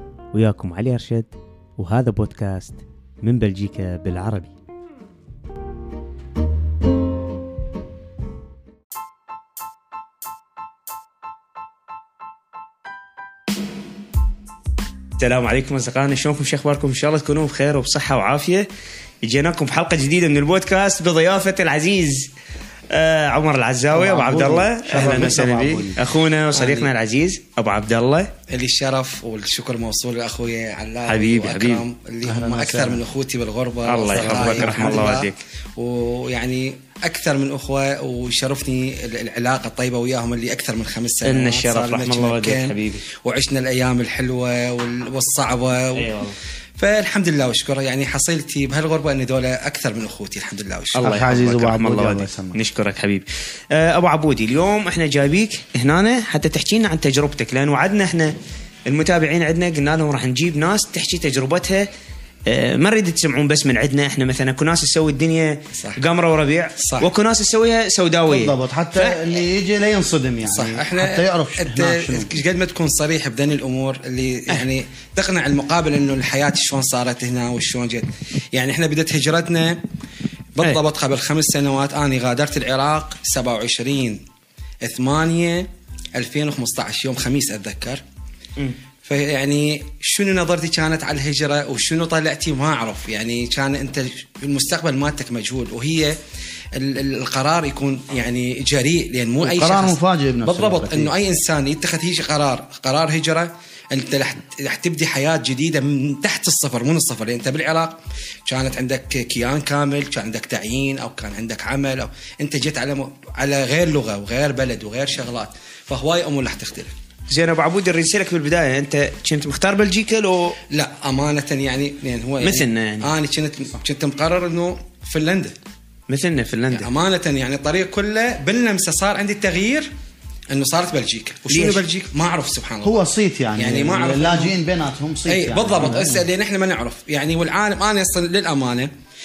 وياكم علي أرشد وهذا بودكاست من بلجيكا بالعربي. السلام عليكم أصدقائنا شلونكم؟ شو أخباركم؟ إن شاء الله تكونوا بخير وبصحة وعافية. جيناكم بحلقة جديدة من البودكاست بضيافة العزيز آه عمر العزاوي أبو عبد الله. أهلا وسهلا بك. أخونا وصديقنا العزيز أبو عبد الله. اللي الشرف والشكر موصول لأخوي علاء حبيبي، حبيبي. اللي هم أكثر من أخوتي بالغربة. الله يحفظك، رحم الله لله. والديك. ويعني أكثر من أخوة ويشرفني ال- العلاقة الطيبة وياهم اللي أكثر من خمس سنوات. إن الشرف، رحم الله والديك، حبيبي. وعشنا الأيام الحلوة وال- والصعبة. و... فالحمد لله واشكره يعني حصيلتي بهالغربة أن دولة أكثر من أخوتي الحمد لله واشكره الله عزيز يحفظك أبو رحم عبودي، الله الله. نشكرك حبيبي. آه، أبو عبودي اليوم إحنا جايبيك هنا حتى تحكي لنا عن تجربتك لأن وعدنا إحنا المتابعين عندنا قلنا لهم راح نجيب ناس تحكي تجربتها ما نريد تسمعون بس من عندنا. إحنا مثلا اكو ناس تسوي الدنيا صح. قمرة وربيع صح. واكو ناس تسويها سوداوية. بالضبط. حتى ف- اللي يجي لا ينصدم يعني. صح. إحنا حتى يعرف أنت شنو. قد ما تكون صريح بدني الأمور اللي يعني تقنع المقابل إنه الحياة شلون صارت هنا وشلون جت. يعني إحنا بدت هجرتنا بالضبط قبل خمس سنوات. أنا غادرت العراق 27 8 2015 يوم خميس أتذكر. مم. فيعني شنو نظرتي كانت على الهجرة وشنو طلعتي ما أعرف يعني كان أنت المستقبل مالتك مجهول وهي ال- ال- القرار يكون يعني جريء لأن مو أي شخص مفاجئ بالضبط. إنه أي إنسان يتخذ هيك قرار قرار هجرة أنت رح تبدي حياة جديدة من تحت الصفر من الصفر لأن أنت بالعراق كانت عندك كيان كامل كان عندك تعيين أو كان عندك عمل أو أنت جيت على. على غير لغة وغير بلد وغير شغلات فهواي أمور رح تختلف زين أبو عبودي اريد اسالك بالبدايه أنت كنت مختار بلجيكا لو؟ لا أمانة يعني لأن هو يعني مثلنا يعني. أنا كنت كنت مقرر إنه فنلندا. مثلنا فنلندا. أمانة يعني الطريق كله باللمسة صار عندي التغيير إنه صارت بلجيكا. وشنو ليش؟ بلجيكا؟ ما أعرف سبحان الله. هو صيت يعني يعني ما أعرف. اللاجئين بيناتهم صيت إي يعني. بالضبط. هسه لأن إحنا ما نعرف. يعني والعالم أنا أصلا للأمانة